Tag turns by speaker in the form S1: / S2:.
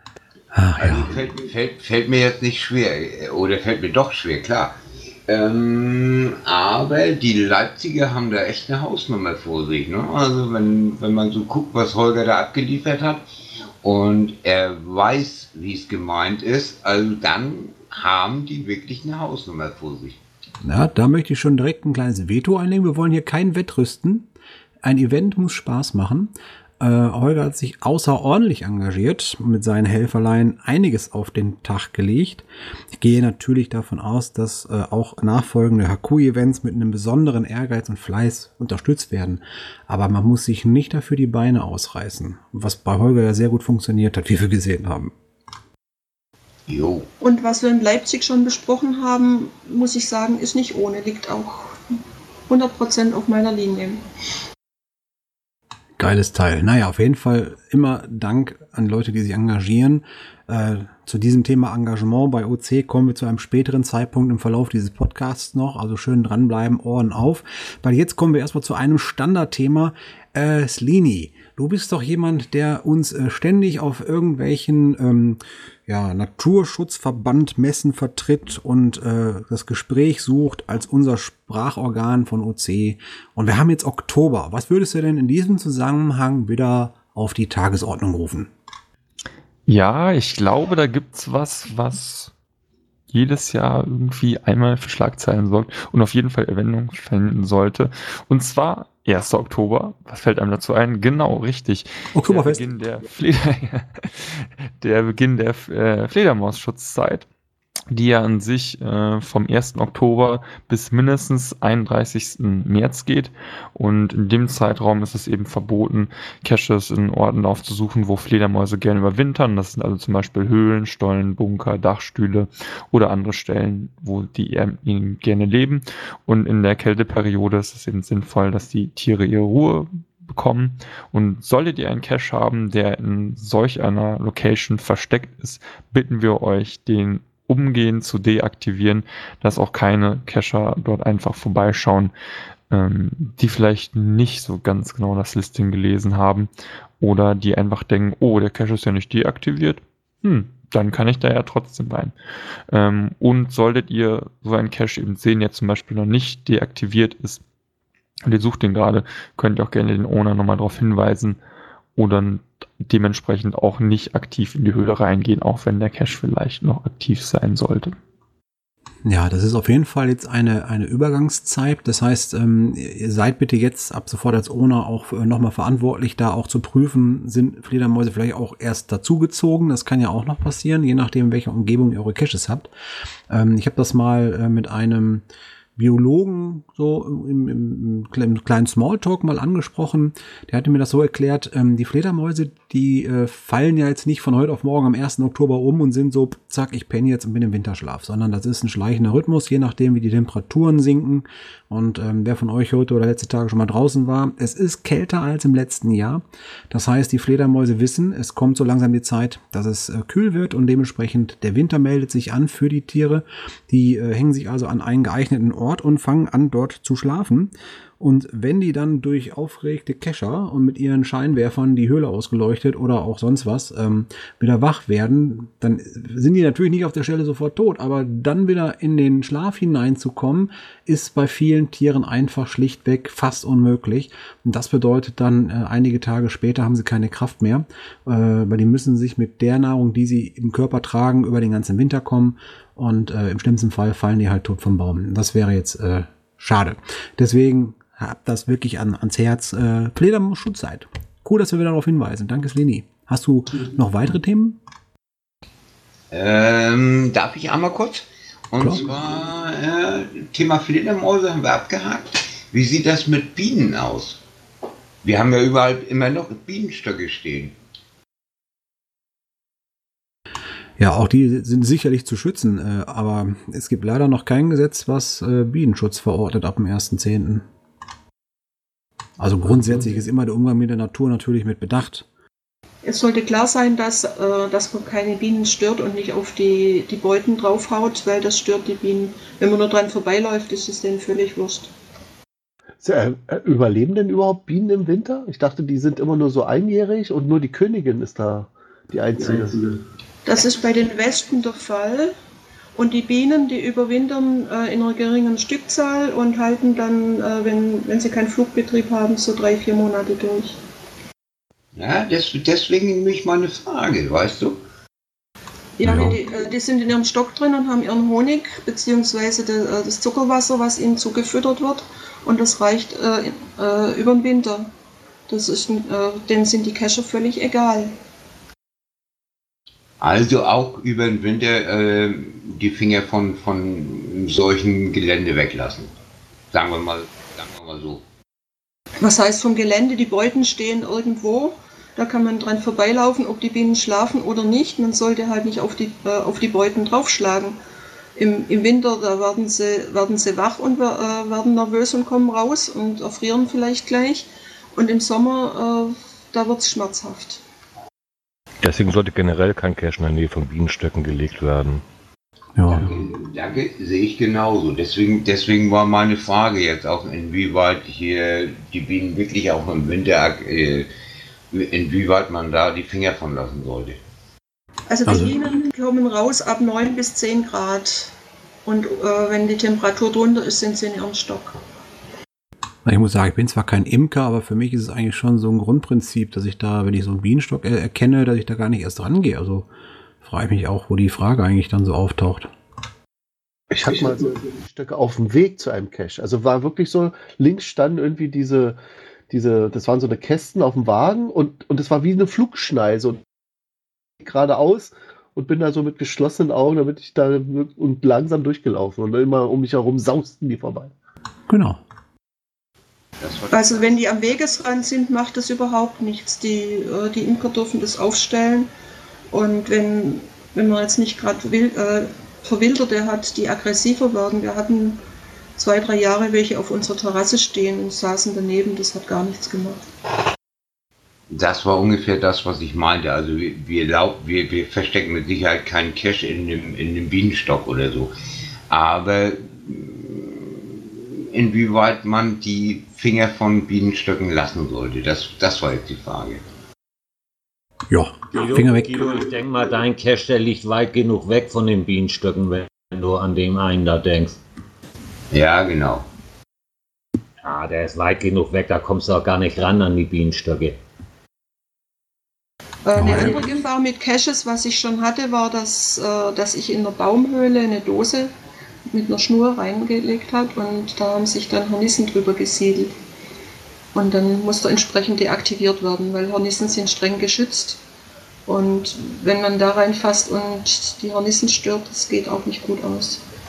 S1: Ach,
S2: Also fällt, fällt, fällt mir jetzt nicht schwer, äh, oder fällt mir doch schwer, klar. Ähm, aber die Leipziger haben da echt eine Hausnummer vor sich. Ne? Also wenn, wenn man so guckt, was Holger da abgeliefert hat und er weiß, wie es gemeint ist, also dann haben die wirklich eine Hausnummer vor sich.
S1: Na, da möchte ich schon direkt ein kleines Veto einlegen. Wir wollen hier kein Wettrüsten. Ein Event muss Spaß machen. Äh, Holger hat sich außerordentlich engagiert und mit seinen Helferlein einiges auf den Tag gelegt. Ich gehe natürlich davon aus, dass äh, auch nachfolgende HQ-Events mit einem besonderen Ehrgeiz und Fleiß unterstützt werden. Aber man muss sich nicht dafür die Beine ausreißen. Was bei Holger ja sehr gut funktioniert hat, wie wir gesehen haben.
S2: Jo.
S3: Und was wir in Leipzig schon besprochen haben, muss ich sagen, ist nicht ohne, liegt auch 100% auf meiner Linie.
S1: Geiles Teil. Naja, auf jeden Fall immer Dank an Leute, die sich engagieren. Äh, zu diesem Thema Engagement bei OC kommen wir zu einem späteren Zeitpunkt im Verlauf dieses Podcasts noch. Also schön dranbleiben, Ohren auf. Weil jetzt kommen wir erstmal zu einem Standardthema. Äh, Slini, du bist doch jemand, der uns äh, ständig auf irgendwelchen ähm, ja, Naturschutzverband Messen vertritt und äh, das Gespräch sucht als unser Sprachorgan von OC. Und wir haben jetzt Oktober. Was würdest du denn in diesem Zusammenhang wieder auf die Tagesordnung rufen?
S4: Ja, ich glaube, da gibt's was, was jedes Jahr irgendwie einmal für Schlagzeilen sorgt und auf jeden Fall Erwähnung finden sollte. Und zwar 1. Oktober. Was fällt einem dazu ein? Genau, richtig.
S1: Oktoberfest.
S4: Der Beginn der, Fleder der, Beginn der äh, Fledermausschutzzeit, die ja an sich äh, vom 1. Oktober bis mindestens 31. März geht. Und in dem Zeitraum ist es eben verboten, Caches in Orten aufzusuchen, wo Fledermäuse gerne überwintern. Das sind also zum Beispiel Höhlen, Stollen, Bunker, Dachstühle oder andere Stellen, wo die eher gerne leben. Und in der Kälteperiode ist es eben sinnvoll, dass die Tiere ihre Ruhe bekommen. Und solltet ihr einen Cache haben, der in solch einer Location versteckt ist, bitten wir euch, den umgehend zu deaktivieren, dass auch keine Cacher dort einfach vorbeischauen, ähm, die vielleicht nicht so ganz genau das Listing gelesen haben oder die einfach denken, oh, der Cache ist ja nicht deaktiviert. Hm, dann kann ich da ja trotzdem rein. Ähm, und solltet ihr so einen Cache eben sehen, der zum Beispiel noch nicht deaktiviert ist, und ihr sucht den gerade, könnt ihr auch gerne den Owner nochmal darauf hinweisen oder dementsprechend auch nicht aktiv in die Höhle reingehen, auch wenn der Cache vielleicht noch aktiv sein sollte.
S1: Ja, das ist auf jeden Fall jetzt eine, eine Übergangszeit. Das heißt, ähm, ihr seid bitte jetzt ab sofort als Owner auch nochmal verantwortlich, da auch zu prüfen, sind Fledermäuse vielleicht auch erst dazugezogen. Das kann ja auch noch passieren, je nachdem, welche Umgebung ihr eure Caches habt. Ähm, ich habe das mal äh, mit einem Biologen so im, im, im kleinen Smalltalk mal angesprochen. Der hatte mir das so erklärt, ähm, die Fledermäuse, die äh, fallen ja jetzt nicht von heute auf morgen am 1. Oktober um und sind so, zack, ich penne jetzt und bin im Winterschlaf, sondern das ist ein schleichender Rhythmus, je nachdem, wie die Temperaturen sinken. Und ähm, wer von euch heute oder letzte Tage schon mal draußen war, es ist kälter als im letzten Jahr. Das heißt, die Fledermäuse wissen, es kommt so langsam die Zeit, dass es äh, kühl wird und dementsprechend der Winter meldet sich an für die Tiere. Die äh, hängen sich also an einen geeigneten Ort und fangen an, dort zu schlafen. Und wenn die dann durch aufregte Kescher und mit ihren Scheinwerfern die Höhle ausgeleuchtet oder auch sonst was ähm, wieder wach werden, dann sind die natürlich nicht auf der Stelle sofort tot, aber dann wieder in den Schlaf hineinzukommen, ist bei vielen Tieren einfach schlichtweg fast unmöglich. Und das bedeutet dann, äh, einige Tage später haben sie keine Kraft mehr, äh, weil die müssen sich mit der Nahrung, die sie im Körper tragen, über den ganzen Winter kommen. Und äh, im schlimmsten Fall fallen die halt tot vom Baum. Das wäre jetzt äh, schade. Deswegen habt das wirklich an, ans Herz. Äh, Fledermaus-Schutzzeit. Cool, dass wir wieder darauf hinweisen. Danke, Slini. Hast du noch weitere Themen?
S2: Ähm, darf ich einmal kurz? Und
S1: Klar.
S2: zwar äh, Thema Fledermäuse haben wir abgehakt. Wie sieht das mit Bienen aus? Wir haben ja überall immer noch Bienenstöcke stehen.
S1: Ja, auch die sind sicherlich zu schützen, äh, aber es gibt leider noch kein Gesetz, was äh, Bienenschutz verordnet ab dem 1.10. Also grundsätzlich ist immer der Umgang mit der Natur natürlich mit Bedacht.
S3: Es sollte klar sein, dass, äh, dass man keine Bienen stört und nicht auf die, die Beuten draufhaut, weil das stört die Bienen. Wenn man nur dran vorbeiläuft, ist es denen völlig wurscht.
S5: Äh, äh, Überleben denn überhaupt Bienen im Winter? Ich dachte, die sind immer nur so einjährig und nur die Königin ist da die einzige.
S3: Das ist bei den Wespen der Fall. Und die Bienen, die überwintern äh, in einer geringen Stückzahl und halten dann, äh, wenn, wenn sie keinen Flugbetrieb haben, so drei, vier Monate durch.
S2: Ja, des, deswegen nämlich meine Frage, weißt du?
S3: Ja, ja. Die, äh, die, sind in ihrem Stock drin und haben ihren Honig bzw. Äh, das Zuckerwasser, was ihnen zugefüttert wird. Und das reicht äh, äh, über den Winter. Das ist, äh, denen sind die Kescher völlig egal.
S2: Also auch über den Winter äh, die Finger von, von solchen Gelände weglassen. Sagen wir mal, sagen wir mal so.
S3: Was heißt vom Gelände? Die Beuten stehen irgendwo. Da kann man dran vorbeilaufen, ob die Bienen schlafen oder nicht. Man sollte halt nicht auf die, äh, auf die Beuten draufschlagen. Im, Im Winter, da werden sie, werden sie wach und äh, werden nervös und kommen raus und erfrieren vielleicht gleich. Und im Sommer, äh, da wird es schmerzhaft.
S6: Deswegen sollte generell kein Cache in der Nähe von Bienenstöcken gelegt werden.
S2: Ja. Danke, sehe ich genauso. Deswegen, deswegen war meine Frage jetzt auch, inwieweit hier die Bienen wirklich auch im Winter, äh, inwieweit man da die Finger von lassen sollte.
S3: Also die also, Bienen kommen raus ab 9 bis 10 Grad. Und äh, wenn die Temperatur drunter ist, sind sie in ihrem Stock.
S1: Ich muss sagen, ich bin zwar kein Imker, aber für mich ist es eigentlich schon so ein Grundprinzip, dass ich da, wenn ich so einen Bienenstock erkenne, dass ich da gar nicht erst rangehe. Also frage ich mich auch, wo die Frage eigentlich dann so auftaucht.
S5: Ich hatte mal so Stöcke auf dem Weg zu einem Cache. Also war wirklich so, links standen irgendwie diese, diese, das waren so eine Kästen auf dem Wagen und, und das war wie eine Flugschneise und geradeaus und bin da so mit geschlossenen Augen, damit ich da und langsam durchgelaufen und immer um mich herum sausten die vorbei.
S1: Genau.
S3: Also wenn die am Wegesrand sind, macht das überhaupt nichts. Die, äh, die Imker dürfen das aufstellen. Und wenn, wenn man jetzt nicht gerade äh, Verwilderte hat, die aggressiver werden, wir hatten zwei, drei Jahre welche auf unserer Terrasse stehen und saßen daneben, das hat gar nichts gemacht.
S2: Das war ungefähr das, was ich meinte. Also wir, wir, wir, wir verstecken mit Sicherheit keinen Cash in dem, in dem Bienenstock oder so. Aber inwieweit man die Finger von Bienenstöcken lassen sollte. Das, das war jetzt die Frage.
S1: Ja,
S7: Guido, Finger weg. Guido, ich denke mal, dein Cache, der liegt weit genug weg von den Bienenstöcken, wenn du an dem einen da denkst.
S2: Ja, genau.
S7: Ja, der ist weit genug weg, da kommst du auch gar nicht ran an die Bienenstöcke.
S3: Äh, eine andere Gefahr mit Caches, was ich schon hatte, war, dass, äh, dass ich in der Baumhöhle eine Dose mit einer Schnur reingelegt hat und da haben sich dann Hornissen drüber gesiedelt. Und dann musste entsprechend deaktiviert werden, weil Hornissen sind streng geschützt. Und wenn man da reinfasst und die Hornissen stört, das geht auch nicht gut aus.